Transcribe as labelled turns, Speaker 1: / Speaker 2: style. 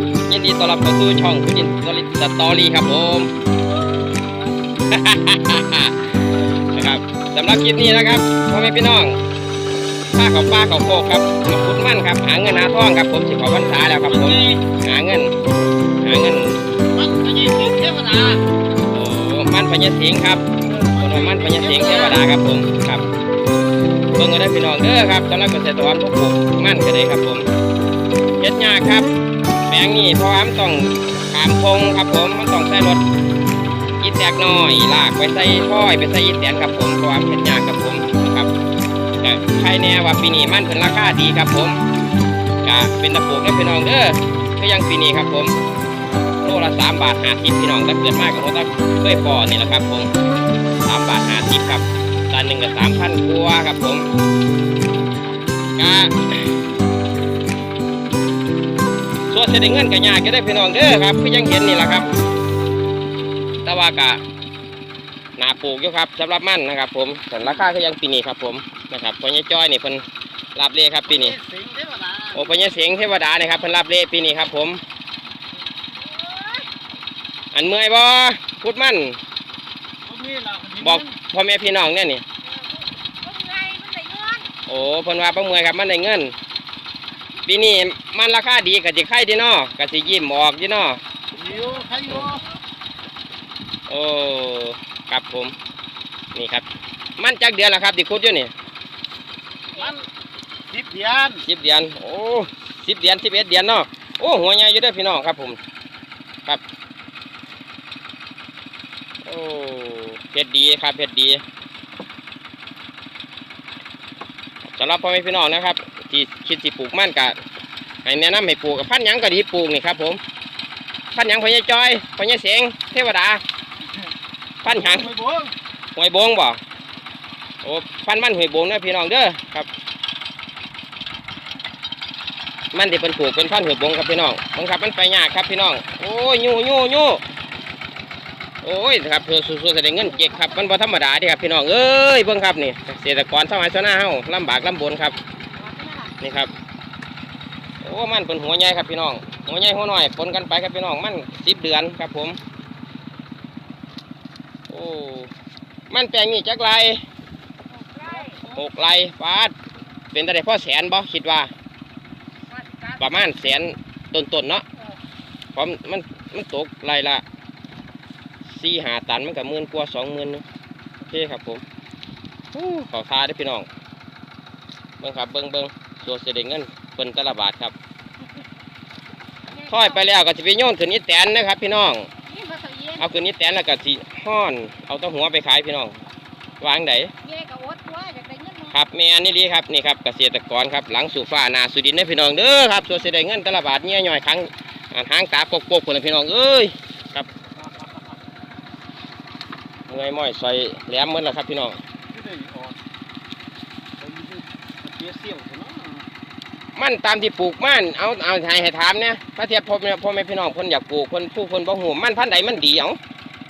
Speaker 1: ยินดีต้อนรับเข้าสู่ช่องคุณยินสลิดสตอรี่ครับผมนะครับสำหรับคลิปนี้นะครับพ่อแม่พี่น้องข้าเขาป้าเขาโคกครับมาขุดมั่นครับ หาเงินหาทองครับ ผมสิขอพรรษาแล้วครับผมหาเงิน หาเงิน
Speaker 2: มันไม่ใช่สิ่งเทวดา
Speaker 1: โอ้มั่นพญาสิงห์ครับคนว่ามั่นพญาสิงห์เทวดาครับผมครับเบิ่งกันได้อพี่น้องเด้อครับสำหรับเกษตรกรผู้ปลูกมั่นก็ได้ครับผม เฮ็ดยากครับแปลงนี้เพราะว่ามันต้องขามพงครับผมมันต้องใช้รถอีแตกน้อยลากไปใส่ถ้อยไปใส่อีแตนครับผมเพราะว่ามันเฮ็ดยากครับผมครับแต่ใครแน่ว่าปีนี้มันเป็นราคาดีครับผมก็เป็นตะปูกนะพี่น้องเด้อก็ยังปีนี้ครับผมโลละสามบาทห้าสิบพี่น้องถ้าเกิดมากกับรถเคยพอนี่แหละครับผมสามบาทห้าสิบครับตันหนึ่งกับสามพันกัวครับผมก็ ส่วเสด็จเงินกับยากก็ได้พี่น้องเด้อครับคือยังเห็นนี่แหละครับ แต่ว่ากะหนาปลูกอยู่ครับสำหรับมันนะครับ ผมแต่ราคาก็ยังปีนี้ครับ ผมนะครับพญจ้อยนี่เพิ่นรับเลครับปีนี้โอ้พญเสียงเทวดาเนี่ยครับเพิ่นรับเลปีนี้ครับ ผม อันเมื่อยบ่พูดมัน
Speaker 2: พวกนี้เรา
Speaker 1: บอกพ่อแม่พี่น้องเนี่ย
Speaker 3: นี่
Speaker 1: โอ้เพิ่นว่าบ่เมื่อยครับมันได้เงิน ปีนี้มันราคาดีก็สิไข่ดีเนาะก็สิยิ้มออกดีเนาะ
Speaker 2: อยู่ใครอยู่
Speaker 1: โอ้ครับผม นี่ครับ มันจักเดือนแล้วครับที่ขุดอยู่นี่
Speaker 2: มันสิบเดือน
Speaker 1: สิบเดือนโอ้สิบเดือนสิบเอ็ดเดือนเนาะโอ้หัวใหญ่อยู่เด้อพี่น้องครับผมครับโอ้เพชรดีครับเพชรดีสำหรับพ่อแม่พี่น้องนะครับ ที่คิดสิปลูกมันกะให้แนะนำให้ปลูกกับพันธุ์หยังก็ดีปลูกนี่ครับ ผม พันธุ์หยังพญาจอยพญาเสียงเทวดา พันธุ์หยัง
Speaker 2: ไม่บ่ง
Speaker 1: หวยบงบ่โอ้พันธุ์มันหวยบงนะพี่น้องเด้อครับ มันที่เป็นปลูกเป็นพันธุ์หวยบงครับพี่น้องบังคับมันไปยากครับพี่น้องโอ้ยยูยูยูโอ้ยครับเพื่อสู้ๆแสดงเงินเก็กครับ มันบ่ธรรมดาเดิครับพี่น้องเอ้ยเบิ่งครับนี่เกษตรกรสมัยสนาเฮาลำบากลำบนครับ นี่ครับ โอ้มันเป็นหัวใหญ่ครับพี่น้อง หัวใหญ่หัวน้อยปนกันไปครับพี่น้อง มันสิบเดือนครับผม โอ้ มันแปลงนี่จักไร
Speaker 3: ไร่
Speaker 1: หกไรฟาด เป็นตะไดพ่อแสนบ่คิดว่า
Speaker 3: วัดกัน
Speaker 1: ประมาณแสนต้นๆเนาะเพราะมันมันตกไรละสี่หาตันมันกับหมื่นกว่าสองหมื่นโอเคครับผมโอ้ขอคาได้อพี่น้อง เบิ่งครับเบิ่งเบิ่ง ตัวเสด็จเงินเพิ่นแตละบาทครับค่อยไปแล้วก็จะไปโยนขึ้นอีแตนนะครับ พี่น้อง
Speaker 3: นี่มาตัวเย็น
Speaker 1: เอาขึ้นอีแตนแล้วก็สิห้อน เอาแต้หัวไปขายพี่น้อง วางได
Speaker 3: เย่กับอดตัวอยากได้เงินมา
Speaker 1: ครับแม่อันนี้ดีครับนี่ครับเกษตรกรครับหลังสู่ฟ้าหนาสุดินได้อพี่น้องเด้อครับส่วนเสด็จเงินแตละบาทเนี่ยย่อยครั้งอ่าหางตาปกปกคนละพี่น้องเอ้ยครับเมื่อยม้อยใส่แหลมหมดแล้วครับพี่น้อง
Speaker 2: ที่ได้ออกไปอยู่ที่เสียเสี่ยวเนาะ
Speaker 1: มั นตามที่ปลูกมันเอาเอาให้ให้ถามเนี่ยพระเทียบพ่อแม่พ่อแม่พี่น้องคนอยากปลูกคนผู้คนบ่หูมันพันธุ์ใดมันดีเอา